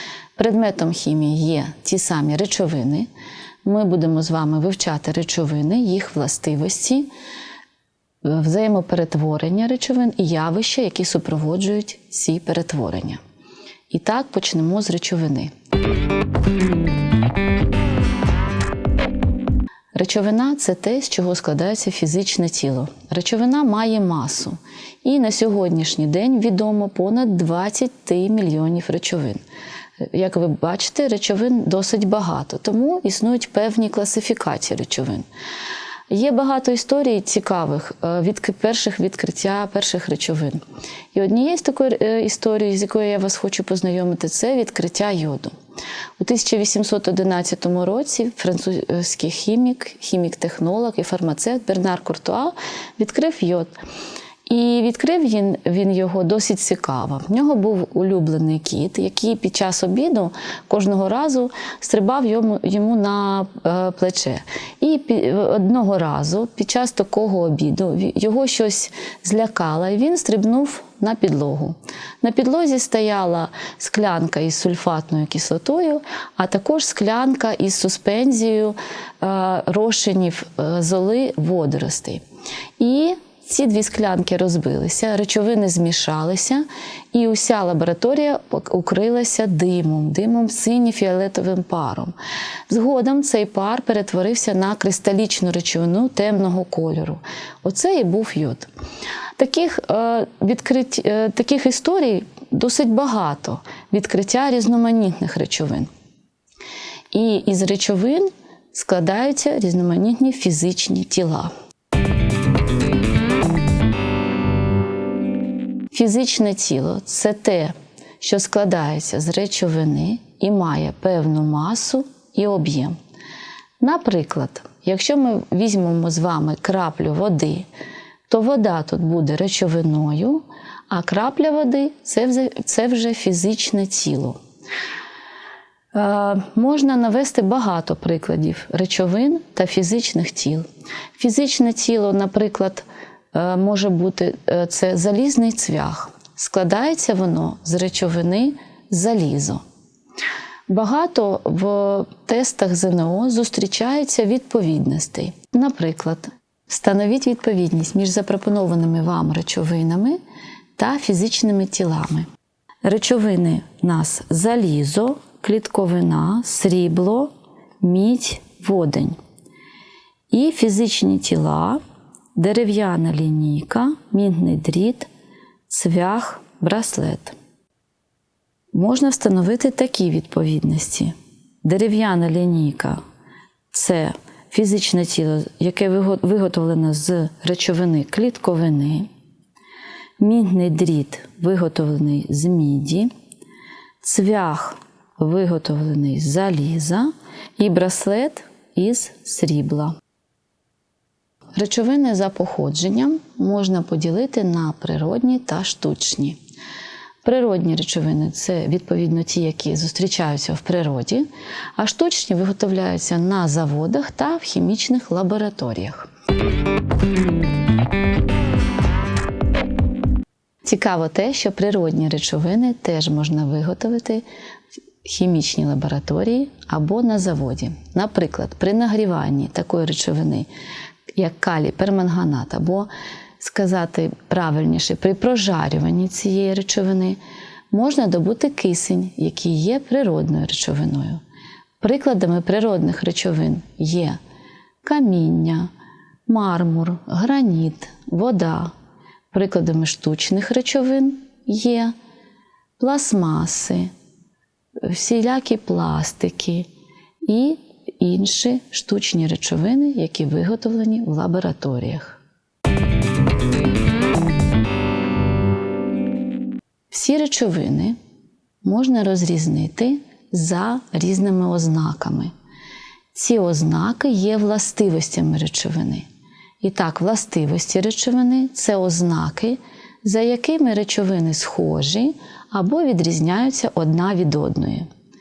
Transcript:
Предметом хімії є ті самі речовини. Ми будемо з вами вивчати речовини, їх властивості, взаємоперетворення речовин і явища, які супроводжують ці перетворення. І так почнемо з речовини. Речовина це те, з чого складається фізичне тіло. Речовина має масу. І на сьогоднішній день відомо понад 20 мільйонів речовин. Як ви бачите, речовин досить багато, тому існують певні класифікації речовин. Є багато історій цікавих від перших відкриття перших речовин. І однією з такої історії, з якою я вас хочу познайомити, це відкриття йоду. У 1811 році французький хімік, хімік-технолог і фармацевт Бернар Куртуа відкрив йод. І відкрив він, він його досить цікаво. В нього був улюблений кіт, який під час обіду кожного разу стрибав йому, йому на е, плече. І одного разу, під час такого обіду, його щось злякало, і він стрибнув на підлогу. На підлозі стояла склянка із сульфатною кислотою, а також склянка із суспензією е, розчинів е, золи водоростей. І ці дві склянки розбилися, речовини змішалися, і уся лабораторія укрилася димом, димом сині-фіолетовим паром. Згодом цей пар перетворився на кристалічну речовину темного кольору. Оце і був йод. Таких, е, відкрить, е, таких історій досить багато відкриття різноманітних речовин. І із речовин складаються різноманітні фізичні тіла. Фізичне тіло це те, що складається з речовини і має певну масу і об'єм. Наприклад, якщо ми візьмемо з вами краплю води, то вода тут буде речовиною, а крапля води це це вже фізичне тіло. Е, можна навести багато прикладів речовин та фізичних тіл. Фізичне тіло, наприклад, може бути це залізний цвях. Складається воно з речовини залізо. Багато в тестах ЗНО зустрічається відповідностей. Наприклад, встановіть відповідність між запропонованими вам речовинами та фізичними тілами. Речовини в нас залізо, клітковина, срібло, мідь, водень. І фізичні тіла дерев'яна лінійка, мідний дріт, цвях, браслет. Можна встановити такі відповідності. Дерев'яна лінійка це фізичне тіло, яке виготовлено з речовини клітковини, мідний дріт виготовлений з міді, цвях виготовлений з заліза і браслет із срібла. Речовини за походженням можна поділити на природні та штучні. Природні речовини це відповідно ті, які зустрічаються в природі, а штучні виготовляються на заводах та в хімічних лабораторіях. Цікаво те, що природні речовини теж можна виготовити в хімічній лабораторії або на заводі. Наприклад, при нагріванні такої речовини як калій, перманганат, або сказати правильніше, при прожарюванні цієї речовини можна добути кисень, який є природною речовиною. Прикладами природних речовин є каміння, мармур, граніт, вода. Прикладами штучних речовин є пластмаси, всілякі пластики і інші штучні речовини, які виготовлені в лабораторіях. Всі речовини можна розрізнити за різними ознаками. Ці ознаки є властивостями речовини. І так, властивості речовини це ознаки, за якими речовини схожі або відрізняються одна від одної.